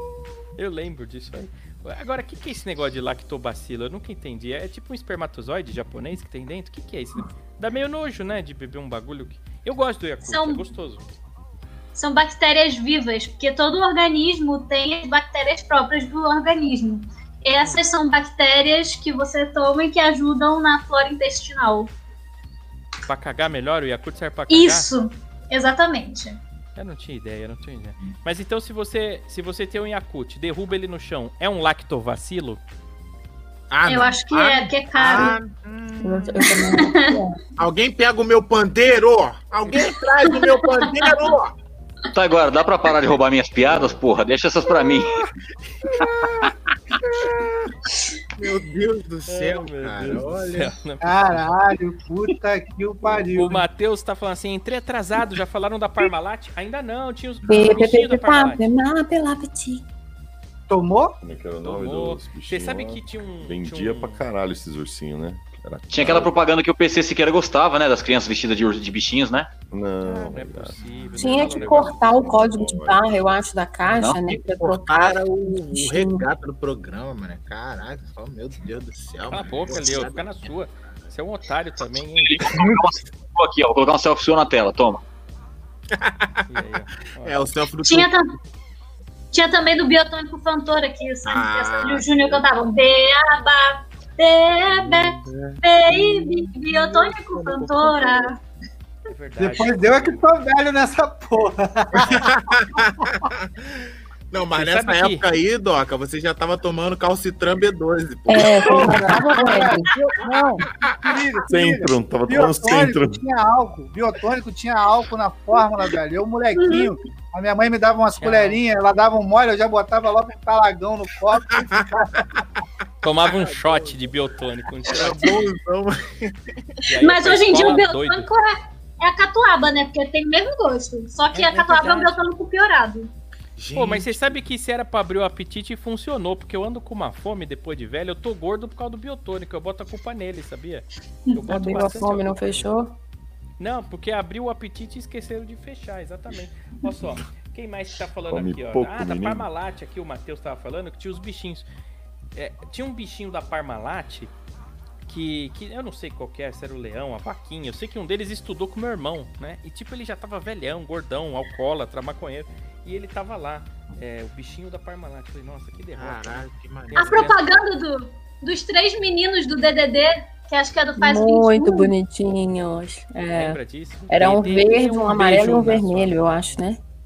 Eu lembro disso aí. Agora, o que, que é esse negócio de lactobacilo? Eu nunca entendi. É tipo um espermatozoide japonês que tem dentro? O que, que é isso? Dá meio nojo, né? De beber um bagulho. que- Eu gosto do Yakult, São- é gostoso. São bactérias vivas, porque todo organismo tem as bactérias próprias do organismo. Essas são bactérias que você toma e que ajudam na flora intestinal. É. Pra cagar melhor, o Yakult serve pra cagar? Isso, exatamente. Eu não tinha ideia, eu não tinha ideia. Mas então, se você, se você tem um Yakult, derruba ele no chão, é um lactovacilo? Ah, Eu não. acho que Ah, é, porque é caro. Eu, eu também não- Alguém pega o meu pandeiro! Alguém traz o meu pandeiro! Tá, agora, dá pra parar de roubar minhas piadas, porra? Deixa essas pra mim. Meu Deus É, do céu, Ai, meu cara. Deus do Olha. céu, né? Caralho, puta que o pariu. O Matheus tá falando assim, entrei atrasado, já falaram da Parmalat? Ainda não, tinha os Pe- pe- bichinhos pe- da Parmalat. pe- ma- pela petit. Tomou? Como é que era o nome Tomou. dos bichinhos? Você sabe lá? que tinha um... Vendia tinha um... pra caralho esses ursinhos, né? Era Tinha aquela caro. propaganda que o PC Siqueira gostava, né? Das crianças vestidas de, ur- de bichinhos, né? Não, Não é possível. Tinha não é que um negócio- cortar o código de barra, eu acho, da caixa, Não, né? Pra trocar. Cortaram o, o regato do programa, mano. Caralho, só meu Deus do céu. Cala a mano. boca, Leo. Fica na sua. Você é um otário também, hein? E Vou aqui, ó. Vou colocar um selfie seu na tela, toma. aí, ó. É, o selfie do Tinha, tam- tinha também do biotônico Fantora aqui, sabe? Ah, que essa- e o Júnior cantava Beaba, Bebe, Baby, biotônico Fantora. É verdade. Depois eu é que tô velho nessa porra. Não, mas Você nessa sabe que- época aí, Doca, você já tava tomando calcitran B12, pô. É, foi velho. Não, filho, Centrum, tava tomando Biotônico Centrum. tinha álcool. Biotônico tinha álcool na fórmula, velho. Eu, molequinho, a minha mãe me dava umas colherinhas, ela dava um mole, eu já botava logo um palagão no copo. Tomava um shot de biotônico. Um Era shot. bonzão. E aí Mas eu hoje em dia o escola doido. biotônico é, é a catuaba, né? Porque tem o mesmo gosto. Só que É, a é catuaba é um verdade. biotônico piorado. Pô, mas você sabe que se era pra abrir o apetite e funcionou, porque eu ando com uma fome depois de velho, eu tô gordo por causa do biotônico, eu boto a culpa nele, sabia? Eu boto Abriu a bastante fome, não culpa nele. fechou? Não, porque abriu o apetite e esqueceram de fechar, exatamente. Olha só, quem mais que tá falando Come aqui, ó? pouco, ah, da menino. Parmalat aqui, o Matheus tava falando que tinha os bichinhos. É, tinha um bichinho da Parmalat que, que eu não sei qual que é, se era o leão, a vaquinha. Eu sei que um deles estudou com meu irmão, né? E tipo, ele já tava velhão, gordão, alcoólatra, maconheiro. E ele tava lá, é, o bichinho da Parmalat. Eu falei, nossa, que derrota. né? Caralho, que maneiro. A propaganda do- dos três meninos do DDD, que acho que é do Faz o 21. Muito bonitinhos. É. Lembra disso? Era um Dedê, verde, um amarelo e beijo na um sua vermelho, eu acho, né?